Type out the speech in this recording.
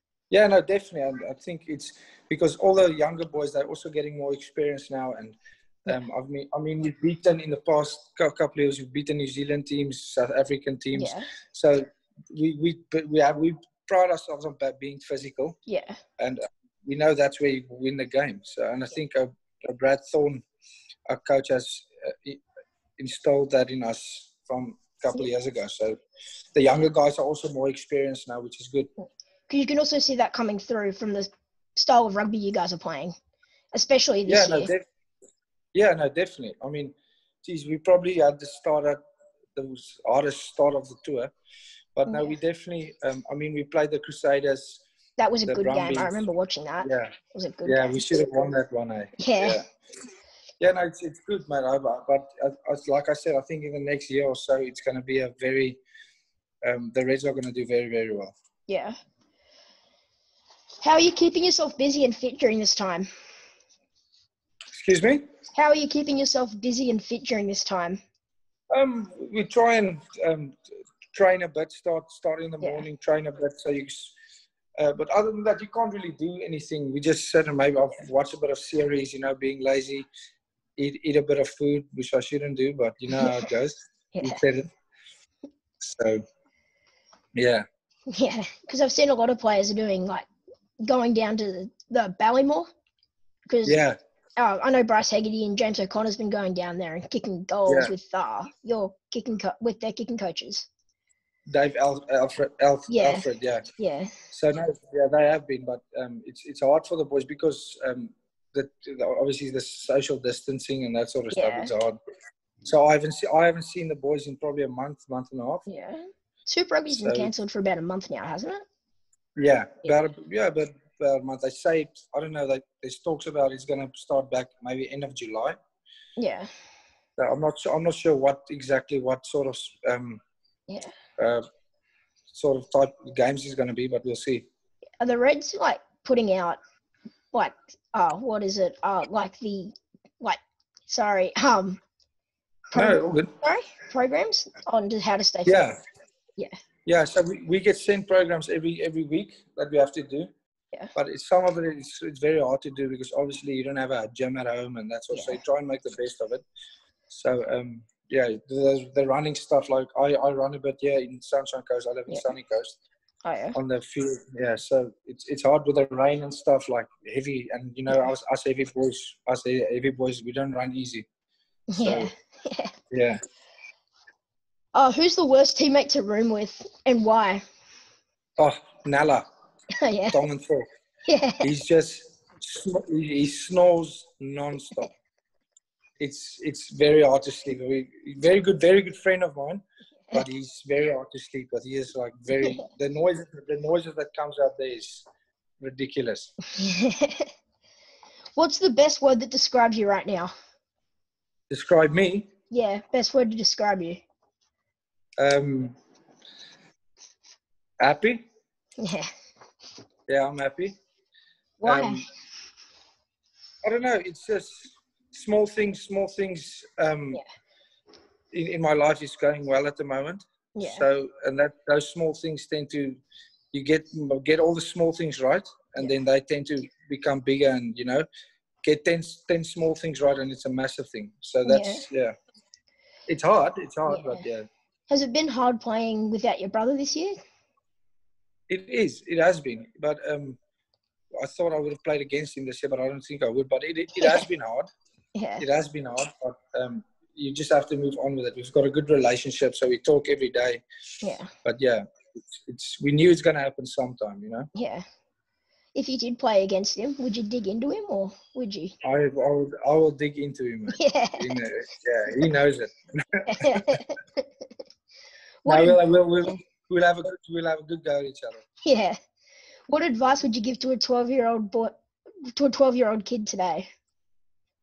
Yeah, no, definitely. I, I think it's because all the younger boys they're also getting more experience now, and um, I mean, I mean, we've beaten in the past couple of years. We've beaten New Zealand teams, South African teams. Yeah, So we we we have we pride ourselves on being physical, yeah, and uh, we know that's where you win the game. So, and I think uh, uh, Brad Thorn, our coach, has uh, installed that in us from a couple of years ago. So the younger guys are also more experienced now, which is good. Because you can also see that coming through from the style of rugby you guys are playing, especially this yeah, year. no, def- yeah, no, definitely. I mean, geez, we probably had the start at the hardest start of the tour, but no, Yeah. we definitely. Um, I mean, we played the Crusaders. that was a good game. I remember watching that. Yeah, It was a good yeah, game. we should have won that one, eh? Yeah. Yeah, yeah, no, it's, it's good, man. I, but but uh, as- like I said, I think in the next year or so, it's going to be a very. Um, the Reds are going to do very, very well. yeah. How are you keeping yourself busy and fit during this time? Excuse me. How are you keeping yourself busy and fit during this time? Um, we try and um, train a bit. Start start in the Yeah. morning, train a bit. So you, uh, but other than that, you can't really do anything. We just sit and maybe I'll watch a bit of series. You know, being lazy, eat eat a bit of food, which I shouldn't do, but you know how it goes. Yeah, it. So, yeah, yeah. Because I've seen a lot of players are doing like going down to the, the Ballymore. Because yeah, uh, I know Bryce Hegarty and James O'Connor's been going down there and kicking goals Yeah. with uh your kicking co- with their kicking coaches. Dave Al- Alfred, Alf, Yeah. Alfred, yeah. Yeah, So no, yeah, they have been, but um, it's it's hard for the boys because um, the, the obviously the social distancing and that sort of stuff. Yeah. It's hard. So I haven't see, I haven't seen the boys in probably a month, month and a half. yeah. Super Rugby's been cancelled for about a month now, hasn't it? Yeah, about yeah, about, about a month. They say I don't know. Like there's talks about it's going to start back maybe end of July. Yeah, So I'm not sure. I'm not sure what exactly what sort of um, Yeah. uh, sort of type of games is going to be, but we'll see. are the Reds like putting out like uh what is it uh like the like Sorry. Um. No, all good. Sorry. Programs on how to stay. Yeah. Yeah. Yeah. So we, we get sent programs every every week that we have to do. Yeah. But it's, some of it is it's very hard to do because obviously you don't have a gym at home and that's also Yeah. you try and make the best of it. So um yeah, the, the running stuff like I, I run a bit yeah in Sunshine Coast. I live in Yeah. Sunny Coast Oh yeah. on the field. Yeah, so it's it's hard with the rain and stuff like heavy and you know us us heavy boys us heavy boys we don't run easy. So Yeah. Yeah. Oh, who's the worst teammate to room with and why? Oh Nala, yeah. Tom and Phil. Yeah. he's just he snores non-stop it's it's very hard to sleep very, very good very good friend of mine but he's very hard to sleep But he is like very the noises the noises that comes out there is ridiculous What's the best word that describes you right now? describe me Yeah, best word to describe you. Um happy Yeah. yeah i'm happy Why? Um, i don't know it's just small things small things um in, in my life is going well at the moment yeah. So and that those small things tend to you get get all the small things right, and Yeah. then they tend to become bigger, and you know get 10, 10 small things right, and it's a massive thing. So that's yeah, it's hard. It's hard, but yeah, Has it been hard playing without your brother this year? it is. It has been, but um, I thought I would have played against him this year, but I don't think I would. But it it, it has been hard. Yeah. It has been hard, but um, you just have to move on with it. We've got a good relationship, so we talk every day. Yeah. But yeah, it's, it's we knew it's going to happen sometime, you know. Yeah. If you did play against him, would you dig into him or would you? I, I, will, I will dig into him. Yeah. He know- yeah, he knows it. what No, we'll, we'll, we'll, we'll have a good, we'll have a good go at each other. yeah. What advice would you give to a 12 year old boy, to a 12 year old kid today?